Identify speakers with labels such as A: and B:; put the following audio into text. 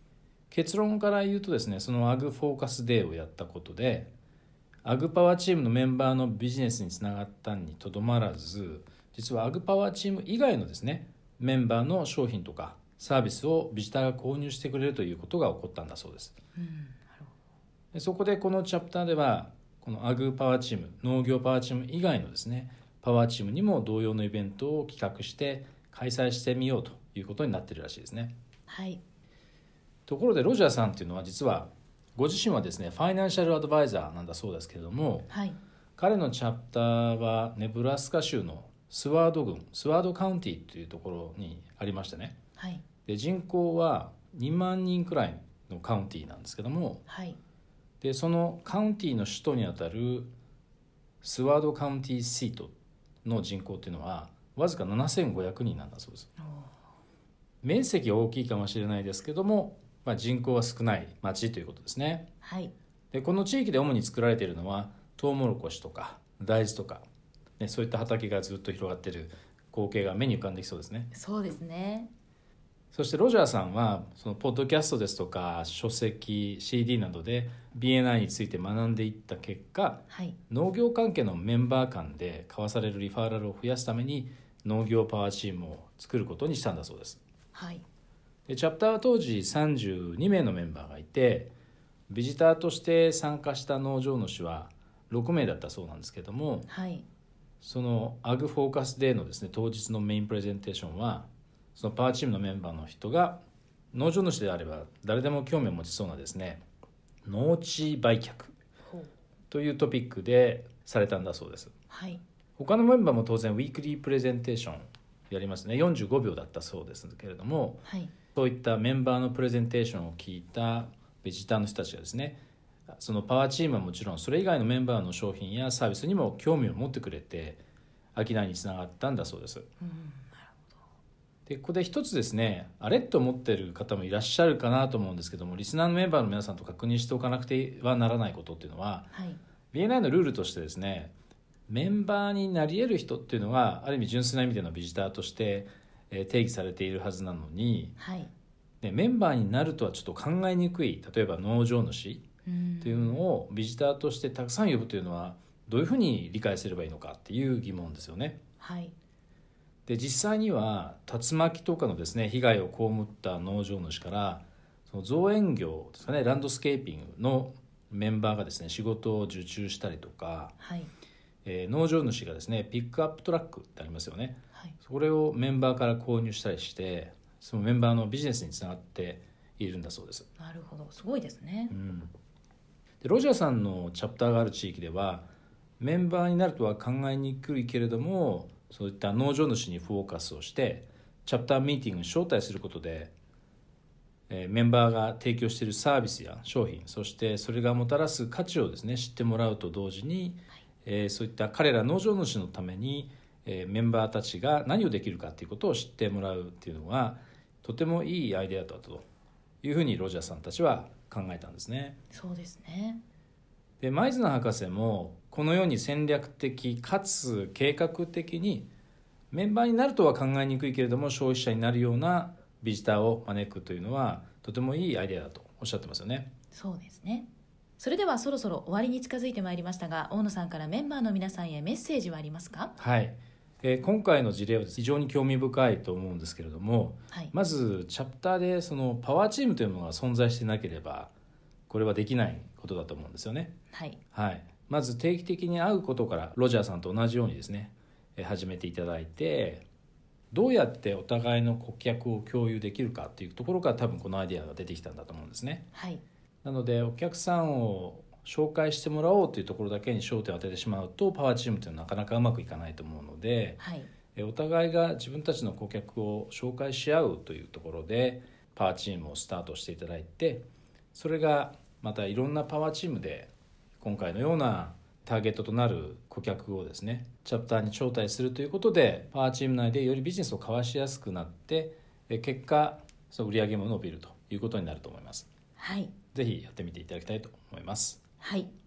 A: 結論から言うとですねそのアグフォーカスデーをやったことでアグパワーチームのメンバーのビジネスにつながったにとどまらず実はアグパワーチーム以外のですねメンバーの商品とかサービスをビジターが購入してくれるということが起こったんだそうです
B: うん
A: でそこでこのチャプターではこのアグパワーチーム農業パワーチーム以外のですねパワーチームにも同様のイベントを企画して開催してみようということになってるらしいですね
B: はい
A: ところでロジャーさんっていうのは実はご自身はですねファイナンシャルアドバイザーなんだそうですけれども
B: はい
A: 彼のチャプターはネブラスカ州のスワード郡スワードカウンティというところにありましてね
B: はい
A: で人口は2万人くらいのカウンティなんですけども
B: はい
A: でそのカウンティの首都にあたるスワードカウンティシートの人口っていうのはわずか7500人なんだそうです
B: おー
A: 面積は大きいかもしれないですけども、まあ、人口は少ない町ということですね
B: はい
A: でこの地域で主に作られているのはトウモロコシとか大豆とか、ね、そういった畑がずっと広がっている光景が目に浮かんできそうですね
B: そうですね
A: そしてロジャーさんはそのポッドキャストですとか書籍 CD などで BNI について学んでいった結果
B: はい
A: 農業関係のメンバー間で交わされるリファーラルを増やすために農業パワーチームを作ることにしたんだそうです
B: はい
A: でチャプターは当時32名のメンバーがいてビジターとして参加した農場主は6名だったそうなんですけども
B: はい
A: そのアグフォーカスデーのですね当日のメインプレゼンテーションはそのパワーチームのメンバーの人が農場主であれば誰でも興味を持ちそうなですね農地売却
B: ほう
A: というトピックでされたんだそうです
B: はい
A: 他のメンバーも当然ウィークリープレゼンテーションやりますね45秒だったそうですけれども
B: はい
A: そういったメンバーのプレゼンテーションを聞いたベジターの人たちがですねそのパワーチームはもちろんそれ以外のメンバーの商品やサービスにも興味を持ってくれて商いにつながったんだそうです。
B: うん
A: でここで一つですねあれと思ってる方もいらっしゃるかなと思うんですけどもリスナーのメンバーの皆さんと確認しておかなくてはならないことっていうのは
B: はい
A: BNI のルールとしてですねメンバーになり得る人っていうのはある意味純粋な意味でのビジターとしてえー定義されているはずなのに、
B: はい
A: ね、メンバーになるとはちょっと考えにくい例えば農場主
B: うん
A: っていうのをビジターとしてたくさん呼ぶというのはどういうふうに理解すればいいのかっていう疑問ですよね。
B: はい
A: で実際には竜巻とかのですね被害を被った農場主からその造園業ですかねランドスケーピングのメンバーがですね仕事を受注したりとか、
B: はい
A: えー農場主がですねピックアップトラックってありますよね
B: はい
A: それをメンバーから購入したりしてそのメンバーのビジネスにつながっているんだそうです。
B: なるほどすごいですね
A: うんでロジャーさんのチャプターがある地域ではメンバーになるとは考えにくいけれどもそういった農場主にフォーカスをしてチャプターミーティングに招待することで、えーメンバーが提供しているサービスや商品そしてそれがもたらす価値をですね知ってもらうと同時に、えーそういった彼ら農場主のために、えーメンバーたちが何をできるかっていうことを知ってもらうっていうのはとてもいいアイデアだというふうにロジャーさんたちは考えたんですね。
B: そうですね
A: で舞鶴博士もこのように戦略的かつ計画的にメンバーになるとは考えにくいけれども消費者になるようなビジターを招くというのはとてもいいアイデアだとおっしゃってますよね。
B: そうですねそれではそろそろ終わりに近づいてまいりましたが大野さんからメンバーの皆さんへメッセージはありますか
A: はい、えー今回の事例は非常に興味深いと思うんですけれども
B: はい、
A: まずチャプターでそのパワーチームというものが存在してなければこれはできないことだと思うんですよね。
B: はい、
A: はい、まず定期的に会うことからロジャーさんと同じようにですねえー始めていただいてどうやってお互いの顧客を共有できるかっていうところから多分このアイデアが出てきたんだと思うんですね。
B: はい、
A: なのでお客さんを紹介してもらおうというところだけに焦点を当ててしまうとパワーチームというのはなかなかうまくいかないと思うので
B: はい、
A: えーお互いが自分たちの顧客を紹介し合うというところでパワーチームをスタートしていただいてそれがまたいろんなパワーチームで今回のようなターゲットとなる顧客をですねチャプターに招待するということでパワーチーム内でよりビジネスを交わしやすくなってえー結果その売り上げも伸びるということになると思います。
B: はい、
A: ぜひやってみていただきたいと思います。
B: はい。